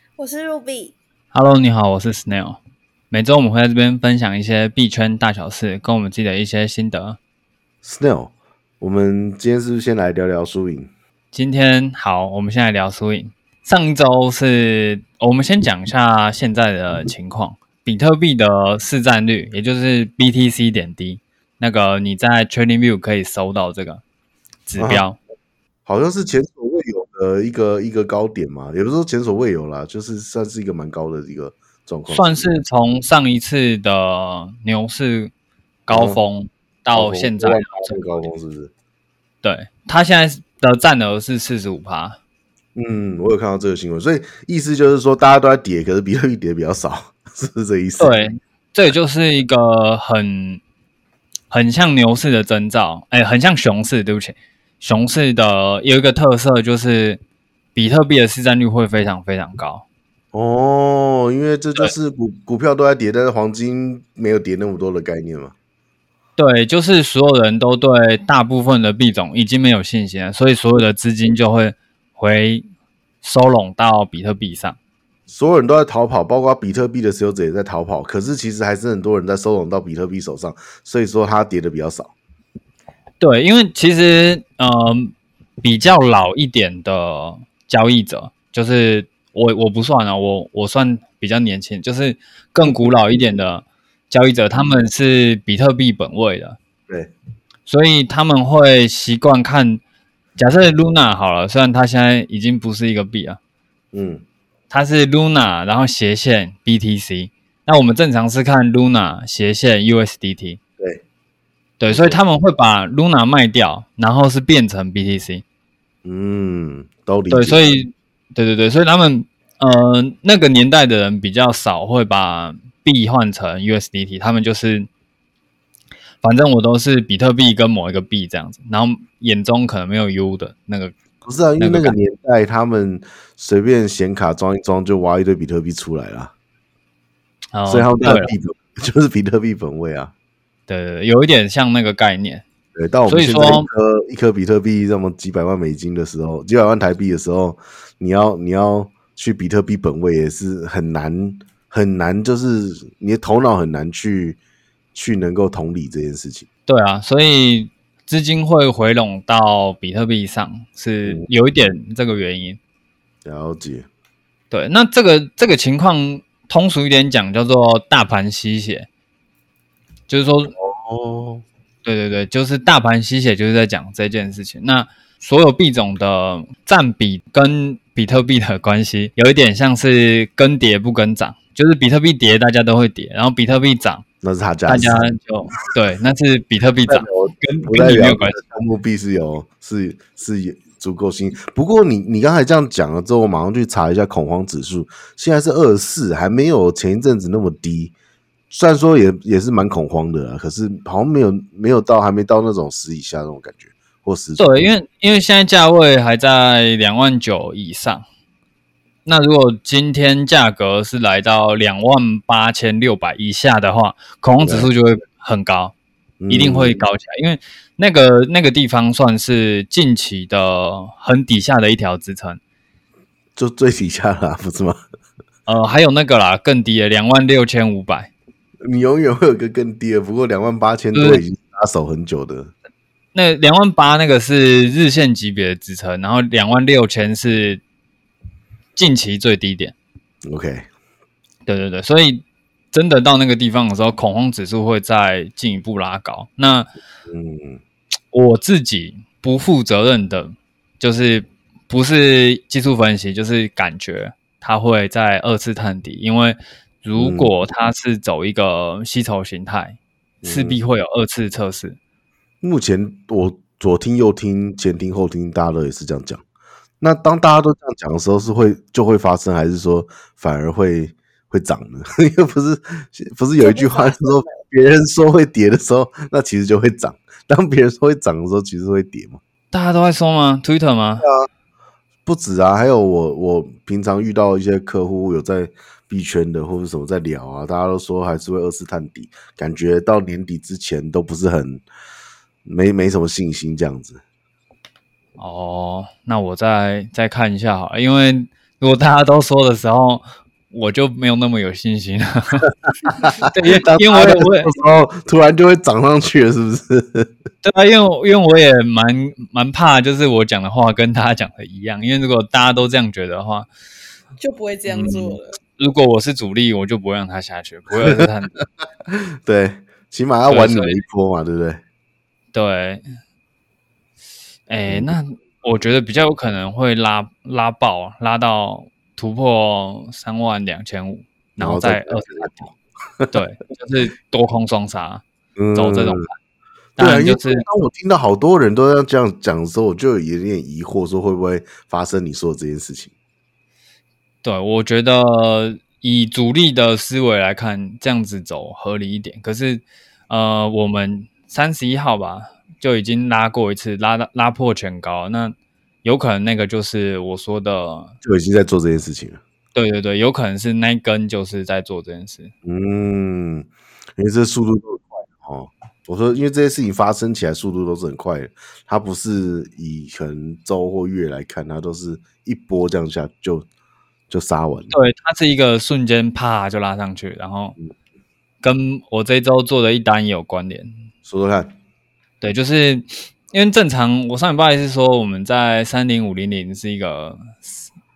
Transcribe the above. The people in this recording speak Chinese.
我是 Ruby， Hello，你好，我是 Snail。每周我们会在这边分享一些币圈大小事，跟我们自己的一些心得。 Snail，我们今天是不是先来聊聊输赢？今天好，我们现在聊输赢。上周是，呃我们先讲一下现在的情况。比特币的市占率，也就是 BTC 点 D，那个你在 TradingView 可以搜到这个指标。好像是前所未有的一个一个高点嘛，也不是说前所未有啦，就是算是一个蛮高的一个状况，算是从上一次的牛市高峰到现在高峰的万这个八高万点哦高，峰是不是？对它现在的占额是四十五趴。嗯，我有看到这个新闻，所以意思就是说大家都在跌，可是比特币跌比较少， 是不是这意思？对，这也就是一个很很像牛市的征兆，哎，很像熊市，对不起，熊市的有一个特色就是比特币的市占率会非常非常高。哦，因为这就是股股票都在跌，但是黄金没有跌那么多的概念嘛。对，就是所有人都对大部分的币种已经没有信心了，所以所有的资金就会回收拢到比特币上。所有人都在逃跑，包括比特币的持有者也在逃跑。可是其实还是很多人在收拢到比特币手上，所以说它跌的比较少。对，因为其实嗯、呃比较老一点的交易者，就是我我不算啊，我我算比较年轻，就是更古老一点的交易者，他们是比特币本位的，对，所以他们会习惯看。假设 Luna 好了，虽然它现在已经不是一个币了，嗯，它是 Luna，然后斜线 BTC。那我们正常是看 Luna 斜线 USDT，对，对，所以他们会把 Luna 卖掉，然后是变成 BTC。嗯，都理解。对，所以对对对，所以他们呃那个年代的人比较少会把币换成 USDT，他们就是反正我都是比特币跟某一个币这样子，然后眼中可能没有 U 的那个，不是啊，因为那那个个年代他们随便显卡装一装就挖一堆比特币出来啦，哦所以他们对的了币本 就是比特币本位啊。对对对，有一点像那个概念，对，到我所们以现在一说颗一颗比特币这么几百万美金的时候，几百万台币的时候，你要你要去比特币本位也是很难很难，就是你的头脑很难去去能够同理这件事情。对啊，所以资金会回笼到比特币上，嗯是有一点这个原因。了解，对，那这个这个情况通俗一点讲叫做大盘吸血，就是说哦，对对对，就是大盘吸血，就是在讲这件事情。那所有币种的占比跟比特币的关系，有一点像是跟跌不跟涨，就是比特币跌大家都会跌，然后比特币涨那是他家大的事，家就对，那是比特币 涨，跟不代跟你没表有关系。项目币是有是是有足够新。不过你你刚才这样讲了之后，我马上去查一下恐慌指数，现在是二四，还没有前一阵子那么低。虽然说也也是蛮恐慌的啦，可是好像没有没有到还没到那种十以下那种感觉，或十左右对，因为因为现在价位还在两万九以上，那如果今天价格是来到两万八千六百以下的话，恐慌指数就会很高。一定会嗯高起来，因为那个那个地方算是近期的很底下的一条支撑。就最底下啦，不是吗？呃，还有那个啦，更低的两万六千五百，你永远会有个更低的，不过两万八千多对已经拉手很久的，那两万八那个是日线级别的支撑，然后两万六千是近期最低点。 OK，对对对，所以真的到那个地方的时候，恐慌指数会再进一步拉高。那嗯，我自己不负责任的，就是不是技术分析，就是感觉它会在二次探底，因为如果它是走一个吸筹形态，嗯势必会有二次测试。目前我左听右听前听后听，大家都也是这样讲。那当大家都这样讲的时候，是会就会发生，还是说反而会会涨呢？ 因为不是不是有一句话是说，别人说会跌的时候，那其实就会涨；当别人说会涨的时候，其实会跌嘛。大家都在说吗？Twitter 吗？不止啊，还有我我平常遇到一些客户有在币圈的或者什么在聊啊，大家都说还是会二次探底，感觉到年底之前都不是很没没什么信心这样子。哦，那我再再看一下好了，因为如果大家都说的时候，我就没有那么有信 心了。对，因为因为我也我也到时候突然就会涨上去了，是不是？ 对啊，因为我因为我也蛮蛮怕，就是我讲的话跟大家讲的一样，因为如果大家都这样觉得的话，就不会这样做了。如果我是主力，我就不会让他下去，不会让他对，起码啊要玩你们一波嘛，对不对？ 对，哎，那我觉得比较有可能会拉拉爆，拉到突破三万两千五，然后再再二十 三条，对，就是多空双杀，嗯走这种盘。当对啊，然因为就是当我听到好多人都要这样讲的时候，我就有点疑惑，说会不会发生你说的这件事情？对，我觉得以主力的思维来看，这样子走合理一点。可是，呃，我们三十一号吧就已经拉过一次，拉到拉破全高，那有可能那个就是我说的，就已经在做这件事情了。对对对，有可能是那一根就是在做这件事。嗯，因为这速度都很快哦。我说，因为这些事情发生起来速度都是很快的，它不是以可能周或月来看，它都是一波这样下就就杀完了。对，它是一个瞬间啪就拉上去，然后嗯跟我这一周做的一单也有关联。说说看，对，就是因为正常，我上礼拜是说我们在三零五零零是一个